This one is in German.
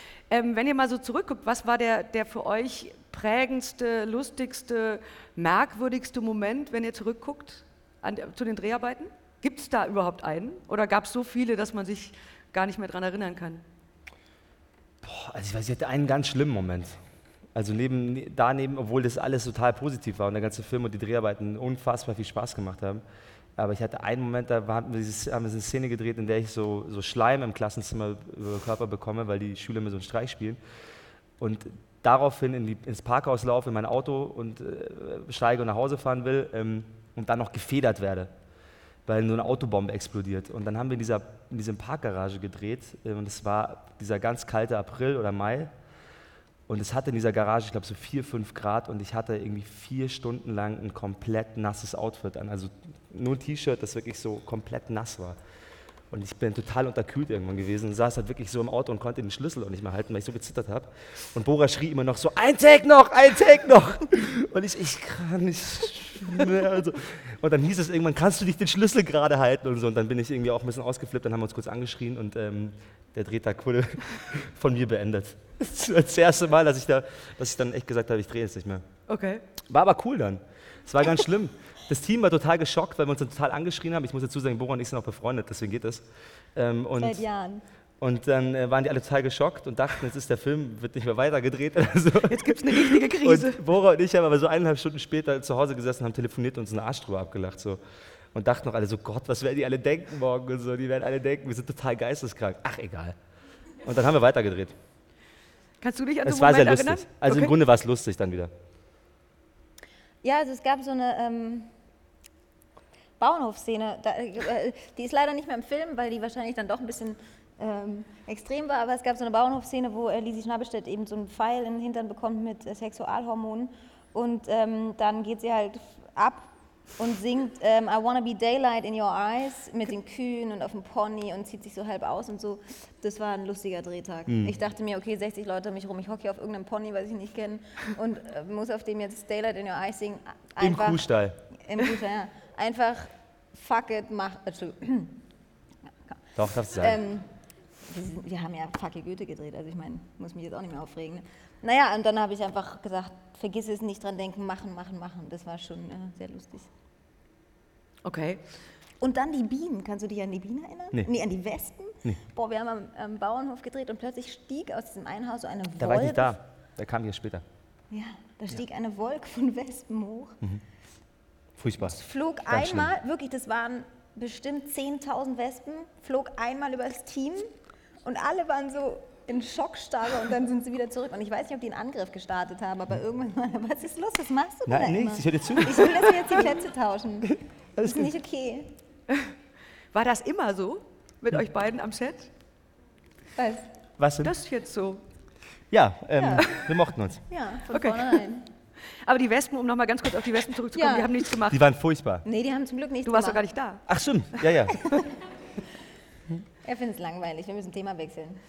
Ähm, wenn ihr mal so zurückguckt, was war der, der für euch prägendste, lustigste, merkwürdigste Moment, wenn ihr zurückguckt an, zu den Dreharbeiten? Gibt es da überhaupt einen? Oder gab es so viele, dass man sich gar nicht mehr daran erinnern kann? Boah, also ich weiß, ich hatte einen ganz schlimmen Moment. Also neben, daneben, obwohl das alles total positiv war und der ganze Film und die Dreharbeiten unfassbar viel Spaß gemacht haben. Aber ich hatte einen Moment, da haben wir, eine Szene gedreht, in der ich so, so Schleim im Klassenzimmer über den Körper bekomme, weil die Schüler mir so einen Streich spielen. Und daraufhin in die, ins Parkhaus laufe, in mein Auto und äh, steige und nach Hause fahren will ähm, und dann noch gefedert werde, weil nur eine Autobombe explodiert. Und dann haben wir in dieser in diesem Parkgarage gedreht äh, und es war dieser ganz kalte April oder Mai. Und es hatte in dieser Garage, ich glaube, so vier, fünf Grad und ich hatte irgendwie vier Stunden lang ein komplett nasses Outfit an. Also nur ein T-Shirt, das wirklich so komplett nass war. Und ich bin total unterkühlt irgendwann gewesen und saß halt wirklich so im Auto und konnte den Schlüssel auch nicht mehr halten, weil ich so gezittert habe. Und Bora schrie immer noch so, ein Take noch, ein Take noch. Und ich, ich kann nicht mehr. Also. Und dann hieß es irgendwann, kannst du dich den Schlüssel gerade halten und so. Und dann bin ich irgendwie auch ein bisschen ausgeflippt, dann haben wir uns kurz angeschrien und ähm, der Drehtag wurde von mir beendet. Das das erste Mal, dass ich, da, dass ich dann echt gesagt habe, ich drehe jetzt nicht mehr. Okay. War aber cool dann. Es war ganz schlimm. Das Team war total geschockt, weil wir uns dann total angeschrien haben. Ich muss dazu sagen, Bora und ich sind auch befreundet, deswegen geht das. Ähm, und, Seit Jahren. und dann äh, waren die alle total geschockt und dachten, jetzt ist der Film, wird nicht mehr weitergedreht oder so. Jetzt gibt es eine richtige Krise. Und Bora und ich haben aber so eineinhalb Stunden später zu Hause gesessen, haben telefoniert und uns einen Arsch drüber abgelacht. So. Und dachten noch alle so, Gott, was werden die alle denken morgen und so. Die werden alle denken, wir sind total geisteskrank. Ach, egal. Und dann haben wir weitergedreht. Kannst du dich an Es so war einen sehr Moment lustig. erinnern? Also okay. im Grunde war es lustig dann wieder. Ja, also es gab so eine ähm, Bauernhofszene, da, äh, die ist leider nicht mehr im Film, weil die wahrscheinlich dann doch ein bisschen ähm, extrem war, aber es gab so eine Bauernhofszene, wo äh, Lisi Schnabelstedt eben so einen Pfeil in den Hintern bekommt mit äh, Sexualhormonen und ähm, dann geht sie halt ab und singt ähm, I wanna be daylight in your eyes mit den Kühen und auf dem Pony und zieht sich so halb aus und so. Das war ein lustiger Drehtag. Mhm. Ich dachte mir, okay, 60 Leute um mich rum, ich hocke hier auf irgendeinem Pony, was ich nicht kenne und äh, muss auf dem jetzt Daylight in your eyes singen. Im Einfach- Kuhstall. Im Kuhstall, ja. Einfach fuck it, mach. Entschuldigung. Doch, darfst du sagen. Ähm, wir, sind, wir haben ja Fuck it Goethe gedreht, also ich meine, muss mich jetzt auch nicht mehr aufregen. Ne? Naja, und dann habe ich einfach gesagt, vergiss es, nicht dran denken, machen, machen, machen. Das war schon äh, sehr lustig. Okay. Und dann die Bienen. Kannst du dich an die Bienen erinnern? Nee. an die Wespen? Nee. Boah, wir haben am, am Bauernhof gedreht und plötzlich stieg aus diesem einen Haus so eine Wolke. Da war ich nicht da. Der kam hier später. Ja, da stieg eine Wolke von Wespen hoch. Furchtbar. flog Ganz schlimm. einmal, wirklich, das waren bestimmt 10.000 Wespen, flog einmal über das Team und alle waren so in Schockstarre und dann sind sie wieder zurück. Und ich weiß nicht, ob die einen Angriff gestartet haben, aber irgendwann, was ist los? Was machst du denn da Nein, immer? nichts, ich höre dir zu. Ich will, dass wir jetzt die Plätze tauschen. Das ist nicht okay. War das immer so mit euch beiden am Set? Was? Was denn? Das ist jetzt so. Ja, ähm, Ja. wir mochten uns. Ja, von Okay. vornherein. Aber die Wespen, um nochmal ganz kurz auf die Wespen zurückzukommen, Ja. die haben nichts gemacht. Die waren furchtbar. Nee, die haben zum Glück nichts Du warst doch gemacht. gar nicht da. Ach stimmt, ja, ja. Er findet es langweilig. Wir müssen Thema wechseln.